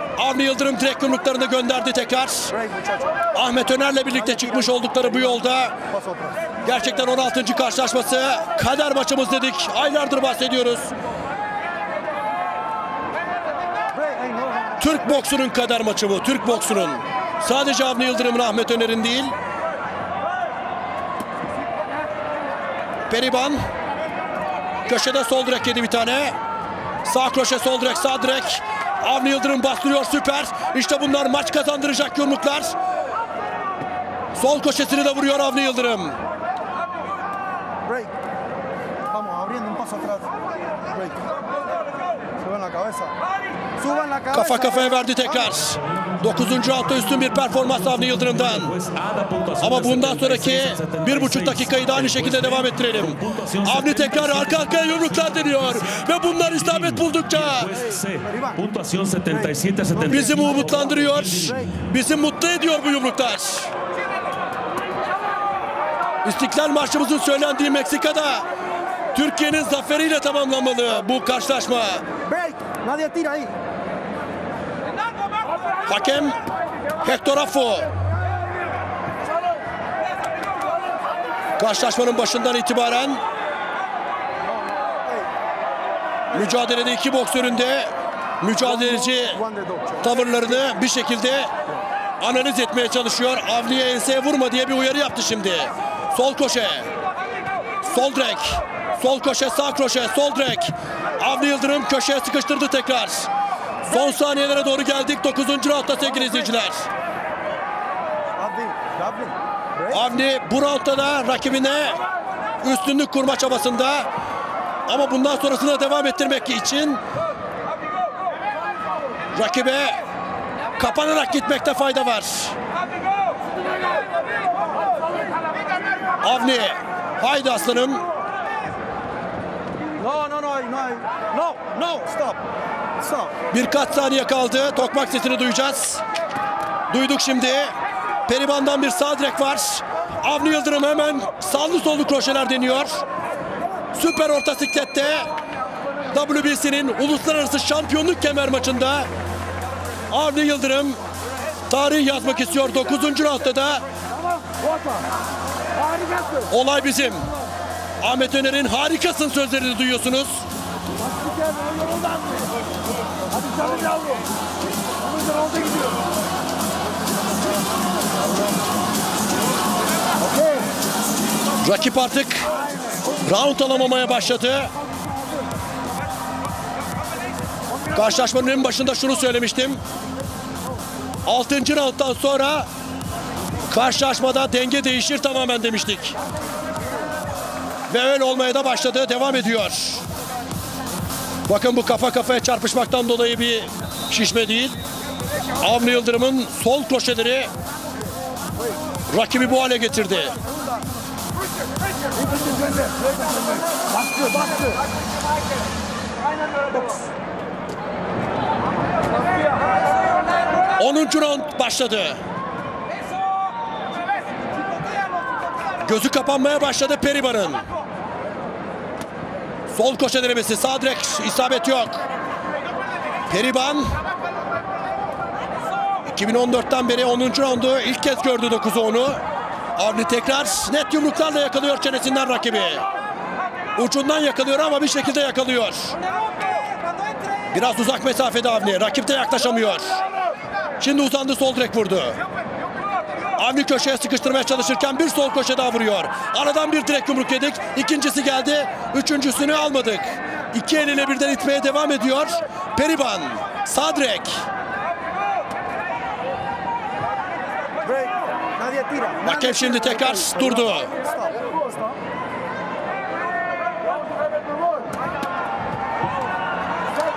Avni Yıldırım direkt yumruklarını gönderdi tekrar. Ahmet Öner'le birlikte çıkmış oldukları bu yolda gerçekten 16. karşılaşması kader maçımız dedik. Aylardır bahsediyoruz. Türk boksunun kader maçı bu. Türk boksunun. Sadece Avni Yıldırım'ın Ahmet Öner'in değil. Periban köşede sol direk yedi bir tane. Sağ kroşe sol direk sağ direk. Avni Yıldırım bastırıyor süper. İşte bunlar maç kazandıracak yumruklar. Sol köşesini de vuruyor Avni Yıldırım. Break. Vamos, abriendo un paso atrás. Break. Suban la cabeza. Suban la cabeza. Kafa kafaya verdi tekrar. 9. roundda üstün bir performans Avni Yıldırım'dan. Ama bundan sonraki bir buçuk dakikayı da aynı şekilde devam ettirelim. Avni tekrar arka arkaya yumruklar deniyor. Ve bunlar isabet buldukça Puntuación 77-70. bizi umutlandırıyor. Bizi mutlu ediyor bu yumruklar. İstiklal Marşımızın söylendiği Meksika'da Türkiye'nin zaferiyle tamamlanmalı bu karşılaşma. Hakem Hector Affo. Karşılaşmanın başından itibaren mücadelede iki boksörün de mücadeleci tavırlarını bir şekilde analiz etmeye çalışıyor. Avni'ye enseye vurma diye bir uyarı yaptı şimdi. Sol koşe. Sol direk. Sol koşe, sağ kroşe, sol direk. Avni Yıldırım köşeye sıkıştırdı tekrar. Son saniyelere doğru geldik 9. roundda sevgili izleyiciler. Avni bu roundda da rakibine üstünlük kurma çabasında. Ama bundan sonrasında devam ettirmek için rakibe kapanarak gitmekte fayda var. Avni haydi aslanım. No, no, no, no, no, no, stop. Birkaç saniye kaldı. Tokmak sesini duyacağız. Duyduk şimdi. Periban'dan bir sağ direk var. Avni Yıldırım hemen sağlı sollu kroşeler deniyor. Süper orta siklette WBC'nin uluslararası şampiyonluk kemer maçında Avni Yıldırım tarih yazmak istiyor 9. roundda da olay bizim. Ahmet Öner'in harikasın sözlerini duyuyorsunuz. Rakip artık round alamamaya başladı. Karşılaşmanın en başında şunu söylemiştim. 6. rounddan sonra karşılaşmada denge değişir tamamen demiştik. Ve öyle olmaya da başladı. Devam ediyor. Bakın bu kafa kafaya çarpışmaktan dolayı bir şişme değil. Avni Yıldırım'ın sol kroşeleri rakibi bu hale getirdi. Baskı, baskı. 10. round başladı. Gözü kapanmaya başladı Periban'ın. Sol koşa denemesi. Sağ direk isabet yok. Periban 2014'ten beri 10. roundu ilk kez gördü 9'u 10'u. Avni tekrar net yumruklarla yakalıyor çenesinden rakibi. Ucundan yakalıyor ama bir şekilde yakalıyor. Biraz uzak mesafede Avni. Rakip de yaklaşamıyor. Şimdi uzandı sol direk vurdu. Avni köşeye sıkıştırmaya çalışırken bir sol köşe daha vuruyor. Aradan bir direk yumruk yedik. İkincisi geldi. Üçüncüsünü almadık. İki eliyle birden itmeye devam ediyor. Periban. Tira. Hakem şimdi tekrar durdu.